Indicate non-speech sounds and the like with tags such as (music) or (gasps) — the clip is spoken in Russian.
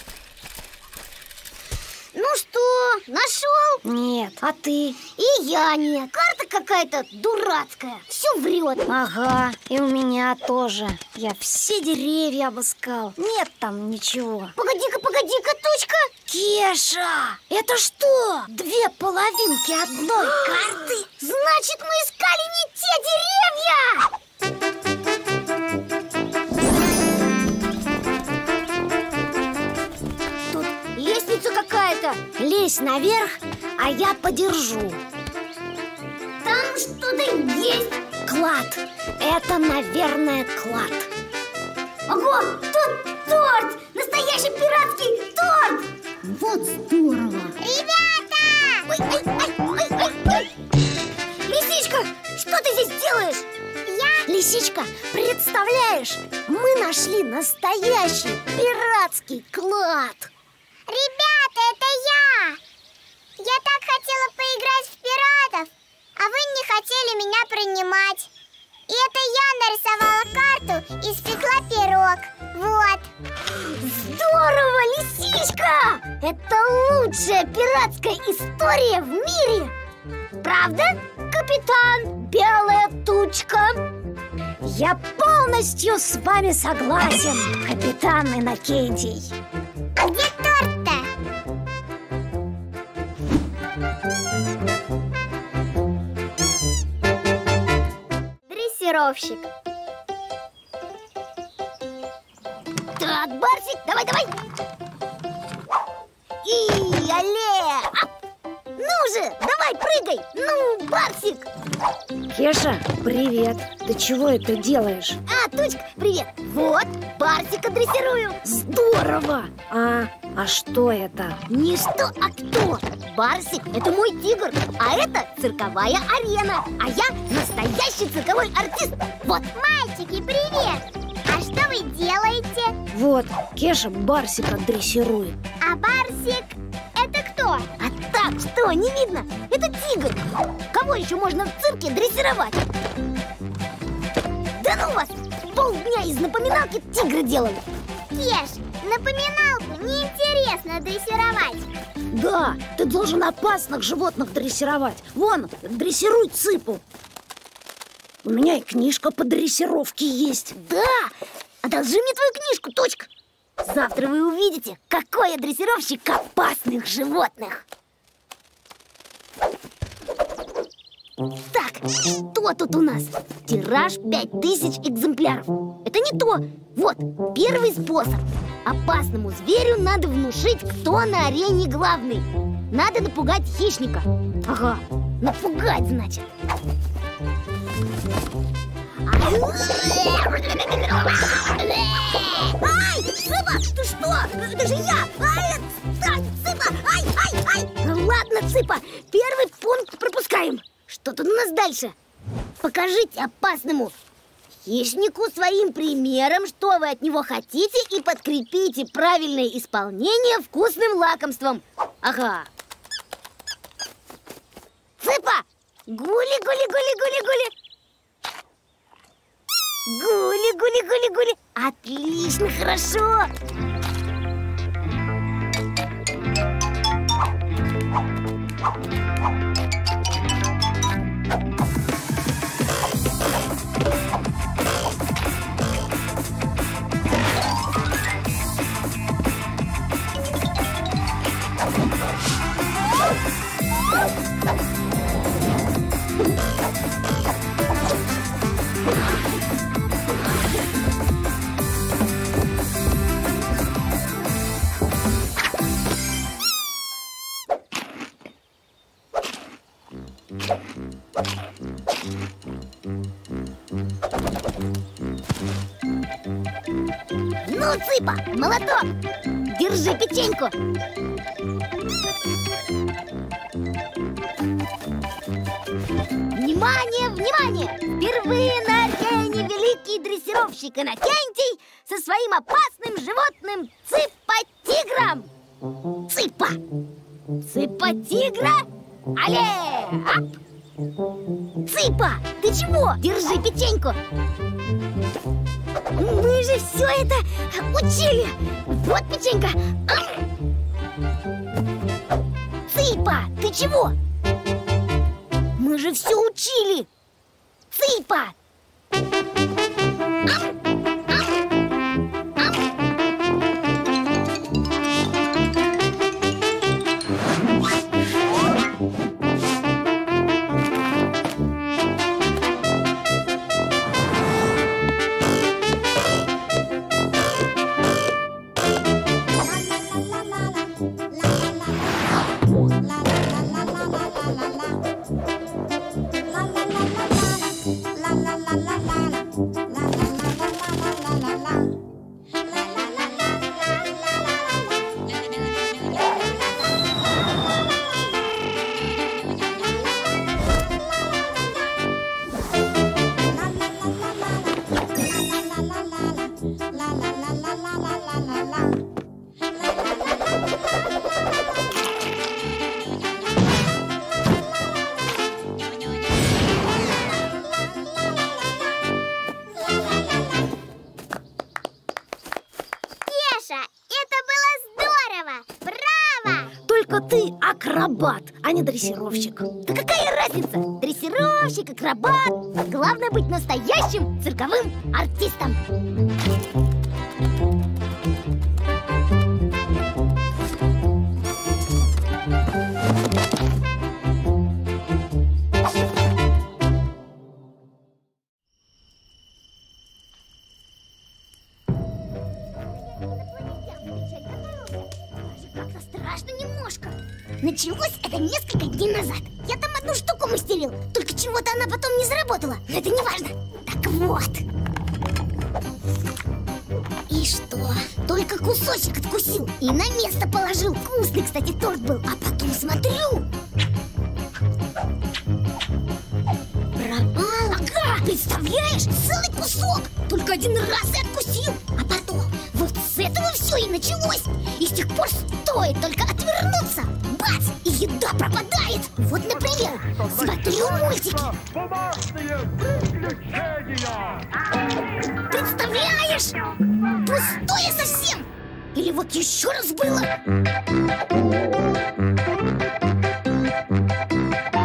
нашел? Нет, а ты? И я нет. Карта какая-то дурацкая. Все врет. Ага, и у меня тоже. Я все деревья обыскал. Нет там ничего. Погоди-ка, погоди-ка, точка. Кеша, это что? Две половинки одной (gasps) карты? Значит, мы искали не те деревья. Лестница какая-то. Лезь наверх, а я подержу. Там что-то есть. Клад. Это, наверное, клад. Ого, тут торт! Настоящий пиратский торт! Вот здорово. ребята! Ой, ай, ай, ай, ай, ай! Лисичка, что ты здесь делаешь? Лисичка, представляешь, мы нашли настоящий пиратский клад. Ребята, это я! Я так хотела поиграть в пиратов, а вы не хотели меня принимать. И это я нарисовала карту и испекла пирог. Вот. Здорово, лисичка! Это лучшая пиратская история в мире! Правда, капитан Белая Тучка? Я полностью с вами согласен, капитан Иннокентий. Дрессировщик. Так, Барсик, давай, давай! И, алле! Ап! Уже! Давай, прыгай! Ну, Барсик! Кеша, привет. Ты чего это делаешь? А, Тучка, привет! Вот, Барсика дрессирую! Здорово! А, а что это? Не что, а кто? Барсик – это мой тигр, а это цирковая арена А я настоящий цирковой артист Вот, Мальчики, привет! А что вы делаете? Вот, Кеша Барсика дрессирует. А Барсик а так что, не видно? Это тигр Кого еще можно в цирке дрессировать? Да ну вас! Полдня из напоминалки тигра делали Кеш, напоминалку неинтересно дрессировать Да, ты должен опасных животных дрессировать. Вон, дрессируй цыпу. У меня и книжка по дрессировке есть. Да! Одолжи мне твою книжку, точка Завтра вы увидите, какой я дрессировщик опасных животных. Так, что тут у нас? Тираж 5000 экземпляров. Это не то. Вот, первый способ. Опасному зверю надо внушить, кто на арене главный. Надо напугать хищника. Ага, напугать, значит. Ай, Цыпа, ты что? Это же я! Ай, отстань, Цыпа! Ай, ай, ай! Ну ладно, Цыпа, первый пункт пропускаем Что тут у нас дальше? Покажите опасному хищнику своим примером, что вы от него хотите И подкрепите правильное исполнение вкусным лакомством Ага Цыпа! Гули-гули-гули-гули-гули Гули, гули, гули, гули. Отлично, хорошо Ну, Цыпа, молоток Держи печеньку Внимание, внимание! Впервые на арене великий дрессировщик Иннокентий со своим опасным животным Цыпа-тигром Цыпа! Цыпа-тигра? Але! Ап! Цыпа, ты чего? Держи печеньку Мы же все это учили Вот печенька! Цыпа, ты чего? Мы же все учили Цыпа! Акробат, а не дрессировщик. Да какая разница? Дрессировщик, акробат Главное быть настоящим цирковым артистом потом не заработала. Но это не важно. Так вот. И что? Только кусочек откусил и на место положил. Вкусный, кстати, торт был. А потом смотрю. Пропал. Ага, представляешь? Целый кусок. Только один раз и откусил. А потом вот с этого все и началось. И с тех пор стоит только мультики. Представляешь? Пустое совсем! Или вот еще раз было?